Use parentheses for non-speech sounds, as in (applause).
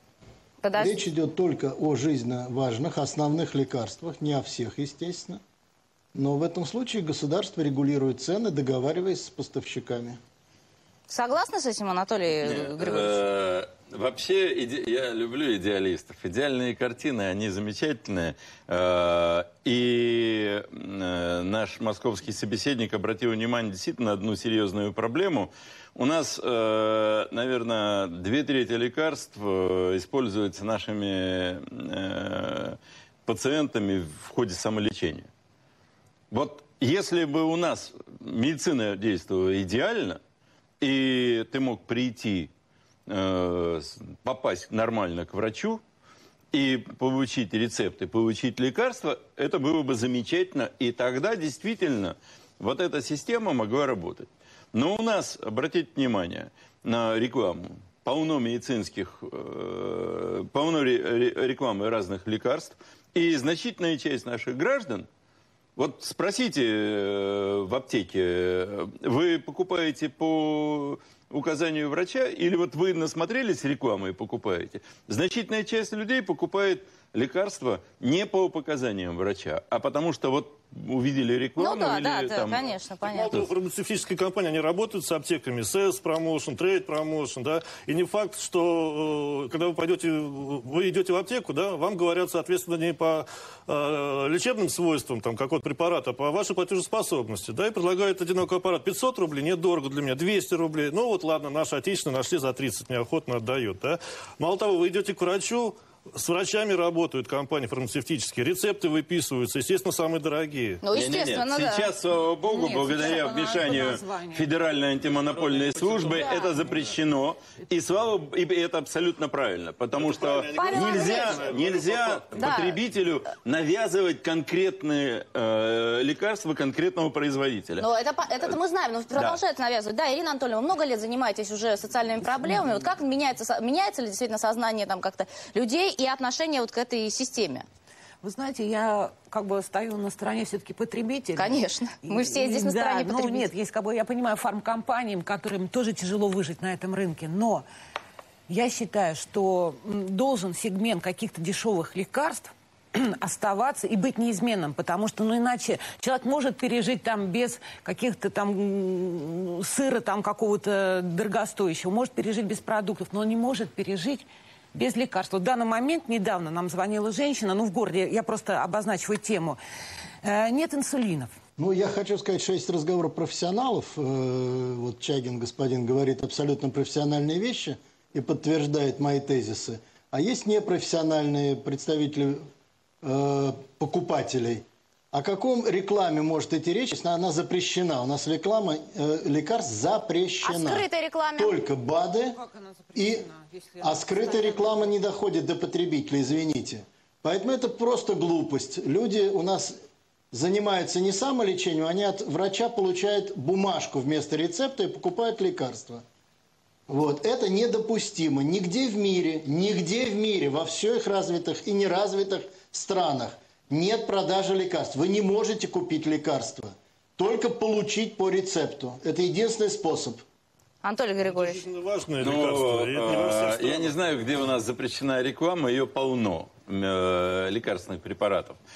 Подожди. Речь идет только о жизненно важных, основных лекарствах, не о всех, естественно. Но в этом случае государство регулирует цены, договариваясь с поставщиками. Согласны с этим, Анатолий Григорьевич? Э, вообще, я люблю идеалистов. Идеальные картины, они замечательные. Э, и э, наш московский собеседник обратил внимание действительно на одну серьезную проблему. У нас, наверное, две трети лекарств используются нашими пациентами в ходе самолечения. Вот если бы у нас медицина действовала идеально, и ты мог прийти, э, попасть нормально к врачу и получить рецепты, получить лекарства, это было бы замечательно. И тогда действительно вот эта система могла работать. Но у нас, обратите внимание на рекламу, полно медицинских, э, полно рекламы разных лекарств. И значительная часть наших граждан – вот спросите э, в аптеке, вы покупаете по указанию врача или вот вы насмотрелись рекламы и покупаете? Значительная часть людей покупает лекарства не по показаниям врача, а потому что вот увидели рекламу. Ну да, или, да, там... да, конечно, понятно. Мало фармацевтические компании, они работают с аптеками, CS Promotion, Trade Promotion, да, и не факт, что э, когда вы пойдете, вы идете в аптеку, да, вам говорят, соответственно, не по э, лечебным свойствам там какого-то препарата, а по вашей платежеспособности, да, и предлагают одинокий аппарат 500 рублей, нет, дорого для меня, 200 рублей, ну вот ладно, наши отечественные нашли за 30, неохотно отдают, да. Мало того, вы идете к врачу, с врачами работают компании фармацевтические, рецепты выписываются, естественно, самые дорогие. Ну, естественно, не, не, нет. да. Сейчас, слава богу, нет, благодаря вмешанию Федеральной антимонопольной службы, да. это запрещено. И слава и это абсолютно правильно, потому это что правильно. нельзя, нельзя да. потребителю навязывать конкретные э, лекарства конкретного производителя. Но это, это мы знаем, но продолжают да. навязывать. Да, Ирина Анатольевна, много лет занимаетесь уже социальными проблемами. Вот как меняется, меняется ли действительно сознание там как-то людей и отношение вот к этой системе? Вы знаете, я как бы стою на стороне все-таки потребителей. Конечно. Мы все здесь на да, стороне потребителей. Ну, нет, есть как бы, я понимаю, фармкомпаниям, которым тоже тяжело выжить на этом рынке, но я считаю, что должен сегмент каких-то дешевых лекарств (clears throat) оставаться и быть неизменным, потому что, ну, иначе человек может пережить там без каких-то там сыра там какого-то дорогостоящего, может пережить без продуктов, но он не может пережить без лекарств. В данный момент, недавно нам звонила женщина, ну, в городе, я просто обозначиваю тему, э, нет инсулинов. Ну, я хочу сказать, что есть разговор профессионалов. Э, вот Чагин, господин, говорит абсолютно профессиональные вещи и подтверждает мои тезисы. а есть непрофессиональные представители э, покупателей. О каком рекламе может идти речь, если она запрещена? У нас реклама э, лекарств запрещена. А скрытой рекламе? Только БАДы. И, если а скрытая реклама не доходит до потребителя, извините. Поэтому это просто глупость. Люди у нас занимаются не самолечением, они от врача получают бумажку вместо рецепта и покупают лекарства. Вот. Это недопустимо. Нигде в мире, нигде в мире, во всех развитых и неразвитых странах нет продажи лекарств. Вы не можете купить лекарства. Только получить по рецепту. Это единственный способ. Анатолий Григорьевич. Это важное Ну, лекарство. и это не во всех э, я не знаю, где у нас запрещена реклама, ее полно лекарственных препаратов.